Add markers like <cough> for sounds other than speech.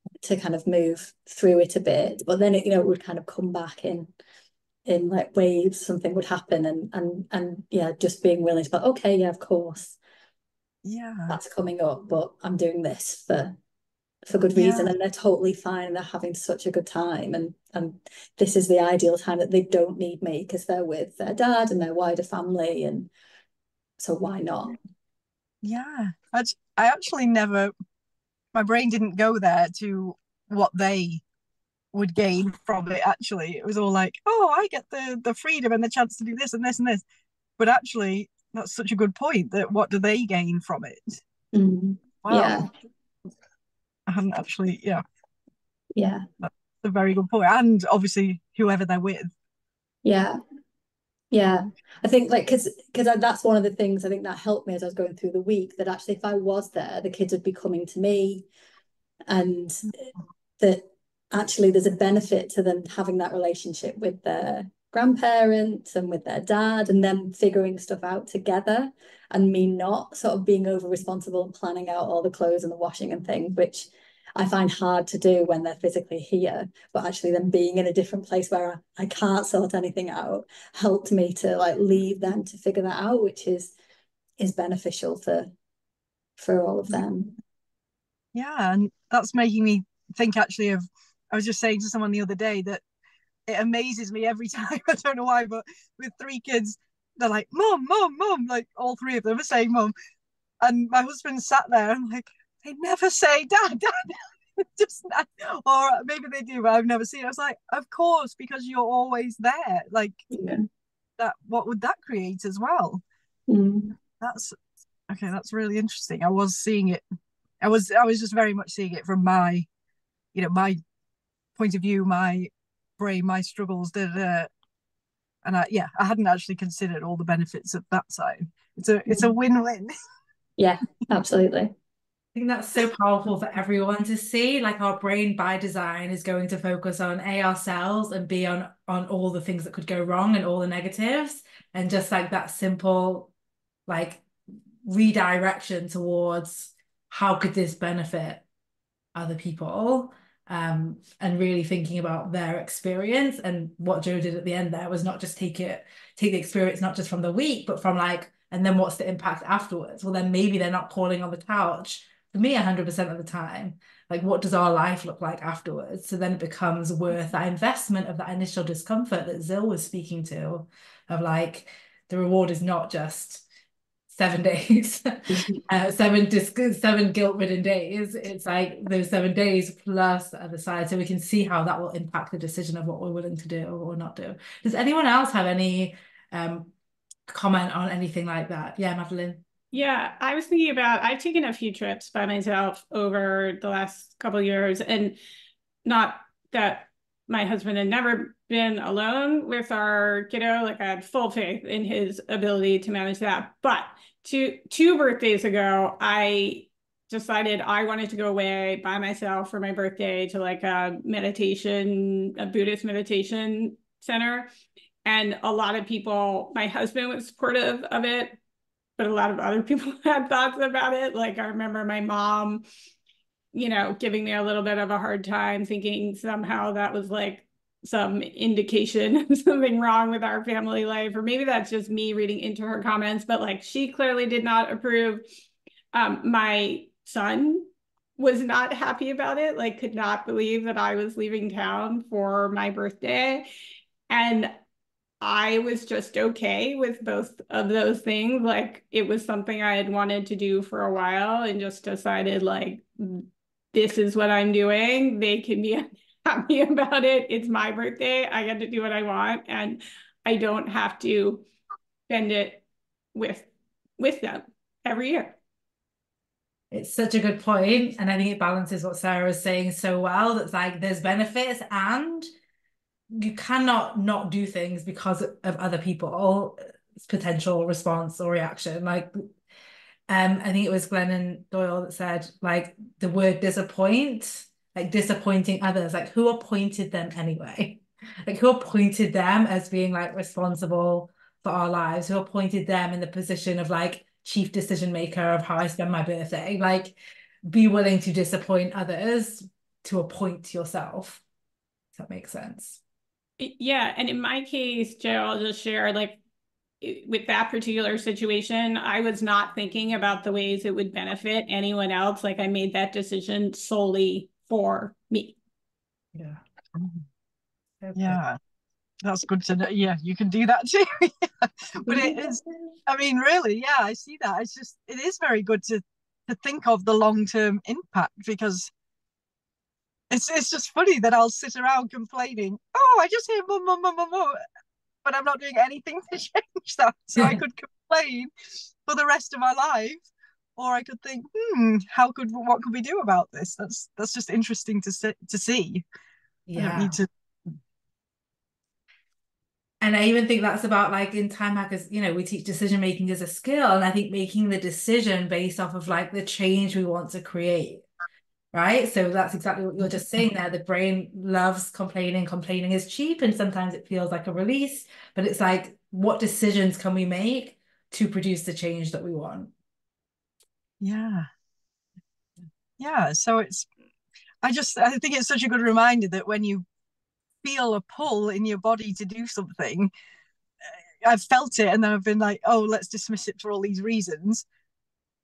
to kind of move through it a bit. But then it you know it would kind of come back in in like waves something would happen and and and yeah just being willing to be okay yeah of course yeah. that's coming up but I'm doing this for for good reason yeah. and they're totally fine and they're having such a good time and and this is the ideal time that they don't need me because they're with their dad and their wider family and so why not yeah I, I actually never my brain didn't go there to what they would gain from it actually it was all like oh i get the the freedom and the chance to do this and this and this but actually that's such a good point that what do they gain from it mm. wow. yeah I hadn't actually, yeah. Yeah. That's a very good point. And obviously, whoever they're with. Yeah. Yeah. I think like because because that's one of the things I think that helped me as I was going through the week that actually if I was there, the kids would be coming to me and that actually there's a benefit to them having that relationship with their grandparents and with their dad and them figuring stuff out together and me not sort of being over responsible and planning out all the clothes and the washing and things which I find hard to do when they're physically here but actually them being in a different place where I, I can't sort anything out helped me to like leave them to figure that out which is is beneficial for for all of them yeah and that's making me think actually of I was just saying to someone the other day that it amazes me every <laughs> time. I don't know why, but with three kids, they're like, Mom, Mom, Mom, like all three of them are saying Mom. And my husband sat there and like, they never say <laughs> Dad, Dad. <laughs> Just or maybe they do, but I've never seen. It. I was like, of course, because you're always there. Like yeah. that. What would that create as well? Mm. That's okay. That's really interesting. I was seeing it. I was. I was just very much seeing it from my, you know, my point of view, my brain, my struggles, da, da, and I, yeah, I hadn't actually considered all the benefits of that side. It's a it's a mm. win-win. <laughs> Yeah, absolutely. I think that's so powerful for everyone to see. Like our brain by design is going to focus on A ourselves and B on on all the things that could go wrong and all the negatives. And just like that simple like redirection towards how could this benefit other people um, and really thinking about their experience and what Jo did at the end there was not just take it take the experience not just from the week but from like and then what's the impact afterwards well then maybe they're not calling on the couch for me 100% of the time like what does our life look like afterwards so then it becomes worth that investment of that initial discomfort that Zil was speaking to of like the reward is not just seven <laughs> days, uh, seven disc, seven guilt-ridden days. It's like those seven days plus the other side, so we can see how that will impact the decision of what we're willing to do or not do. Does anyone else have any um, comment on anything like that? Yeah, Madeline. Yeah, I was thinking about. I've taken a few trips by myself over the last couple years, and not that my husband had never been alone with our kiddo. Like I had full faith in his ability to manage that. But two two birthdays ago, I decided I wanted to go away by myself for my birthday to like a meditation, a Buddhist meditation center. And a lot of people, my husband was supportive of it, but a lot of other <laughs> people <laughs> had thoughts about it. Like I remember my mom you know, giving me a little bit of a hard time, thinking somehow that was like some indication of <laughs> something wrong with our family life, or maybe that's just me reading into her comments, but like she clearly did not approve. Um, my son was not happy about it, like could not believe that I was leaving town for my birthday. And I was just okay with both of those things. Like it was something I had wanted to do for a while and just decided like this is what I'm doing. They can be <laughs> happy about it. It's my birthday. I get to do what I want and I don't have to spend it with with them every year. It's such a good point, and I think it balances what Sarah was saying so well. That's like there's benefits, and you cannot not do things because of other people potential response or reaction. Like um, I think it was Glennon Doyle that said like the word disappoint, like disappointing others, like who appointed them anyway? <laughs> Like who appointed them as being like responsible for our lives? Who appointed them in the position of like chief decision maker of how I spend my birthday. Like, be willing to disappoint others to appoint yourself. Does that makes sense? Yeah. And in my case, Jo, I'll just share like with that particular situation, I was not thinking about the ways it would benefit anyone else. Like I made that decision solely for me. Yeah. Mm-hmm. Okay. Yeah. That's good to know. Yeah, you can do that <laughs> too. but it is, I mean, really, yeah, I see that. It's just, it is very good to to think of the long term impact because it's it's just funny that I'll sit around complaining. Oh, I just hear mum, mum, mum, mum, mum, but I'm not doing anything to <laughs> change that. So I could complain for the rest of my life, or I could think, hmm, how could what could we do about this? That's that's just interesting to see. To see. Yeah. I don't need to and I even think that's about like in time hackers, you know, we teach decision making as a skill. And I think making the decision based off of like the change we want to create. Right. So that's exactly what you're just saying there. The brain loves complaining. Complaining is cheap. And sometimes it feels like a release, but it's like, what decisions can we make to produce the change that we want? Yeah. Yeah. So it's, I just, I think it's such a good reminder that when you feel a pull in your body to do something uh, I've felt it and then I've been like, oh, let's dismiss it for all these reasons.